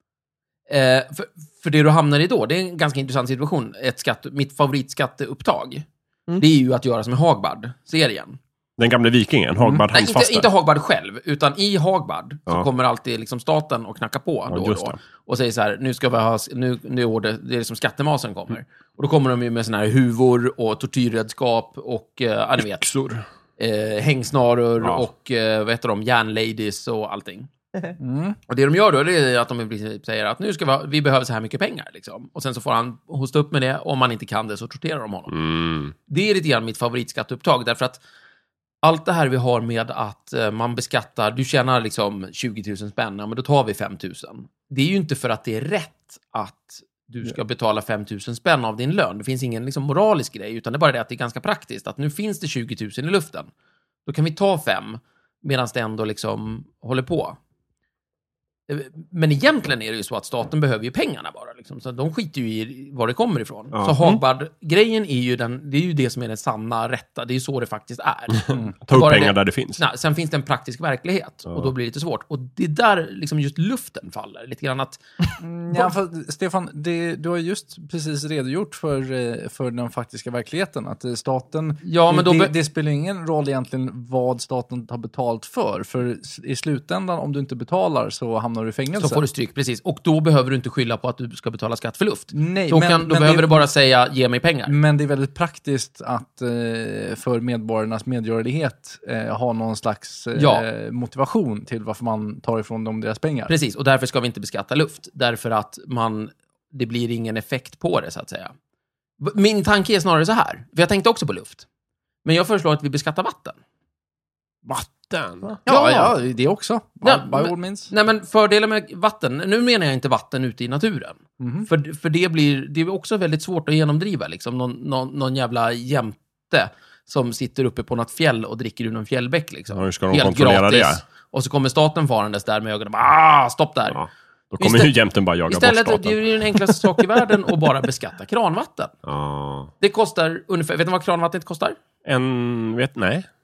Eh, för, för det du hamnar i då, det är en ganska intressant situation. Ett skatt, mitt favoritskatteupptag, det är ju att göra som i Hagbard-serien. Den gamle vikingen, Hagbard Nej, inte, Handfaste. inte Hagbard själv, utan i Hagbard så Ja. kommer alltid liksom staten och knacka på då och just då. det. Och säger så här, nu ska vi ha, nu, nu är det, det är som skattemasen kommer. Och då kommer de ju med såna här huvor och tortyrredskap och, eh, ja, ni vet, Yxor. eh, hängsnaror Ja. och, eh, vad heter de, järnladies och allting. Mm. Och det de gör då, det är att de i princip säger att nu ska vi, ha, vi behöver så här mycket pengar. Liksom. Och sen så får han hosta upp med det, om han inte kan det så torterar de honom. Mm. Det är lite grann mitt favoritskatteupptag, därför att allt det här vi har med att eh, man beskattar, du tjänar liksom 20 000 spänn, ja, men då tar vi 5 000. Det är ju inte för att det är rätt att du ska betala 5 000 spänn av din lön. Det finns ingen liksom, moralisk grej, utan det är bara det att det är ganska praktiskt. Att nu finns det 20 000 i luften. Då kan vi ta 5 medan det ändå liksom håller på. Eh, Men egentligen är det ju så att staten behöver ju pengarna bara. Liksom. Så de skiter ju i var det kommer ifrån. Ja. Mm. Så Hagbard-grejen är ju den, det är ju det som är den sanna, rätta. Det är ju så det faktiskt är. Mm. Ta Bara upp pengar det- där det finns. Nej, sen finns det en praktisk verklighet och då blir det lite svårt. Och det är där liksom just luften faller. Lite grann att, Ja, för Stefan, det, du har just precis redogjort för, eh, för den faktiska verkligheten. Att eh, staten... Ja, men då det, be- det spelar ingen roll egentligen vad staten har betalt för. För s- i slutändan, om du inte betalar så hamnar du i fängelse. så får du stryk, precis. Och då behöver du inte skylla på att du ska betala skatt för luft. Nej, då men- kan, då men behöver det- Mm. du bara säga, ge mig pengar. Men det är väldigt praktiskt att eh, för medborgarnas medgörlighet eh, ha någon slags eh, Ja. motivation till varför man tar ifrån dem deras pengar. Precis, och därför ska vi inte beskatta luft. Därför att man, det blir ingen effekt på det, så att säga. V- Min tanke är snarare så här, för jag tänkte också på luft. Men jag föreslår att vi beskattar vatten. Vatten. Ja, Ja. ja, det också. Ja, Ja, by men- all means. Nej, men fördelen med vatten, nu menar jag inte vatten ute i naturen. Mhm. För, för det blir det är också väldigt svårt att genomdriva, liksom. någon, någon, någon jävla jämte som sitter uppe på något fjäll och dricker ur någon fjällbäck. Liksom. Ja, hur ska de kontrollera det? Och så kommer staten farandes där med ögonen. bara, Ah, stopp där! Ja. Då kommer Istä- ju jämten bara jaga bort Istället, det staten. är ju den enklaste sak i världen att bara beskatta kranvatten. Ja. Det kostar ungefär, vet ni vad kranvattnet kostar? En, vet, nej.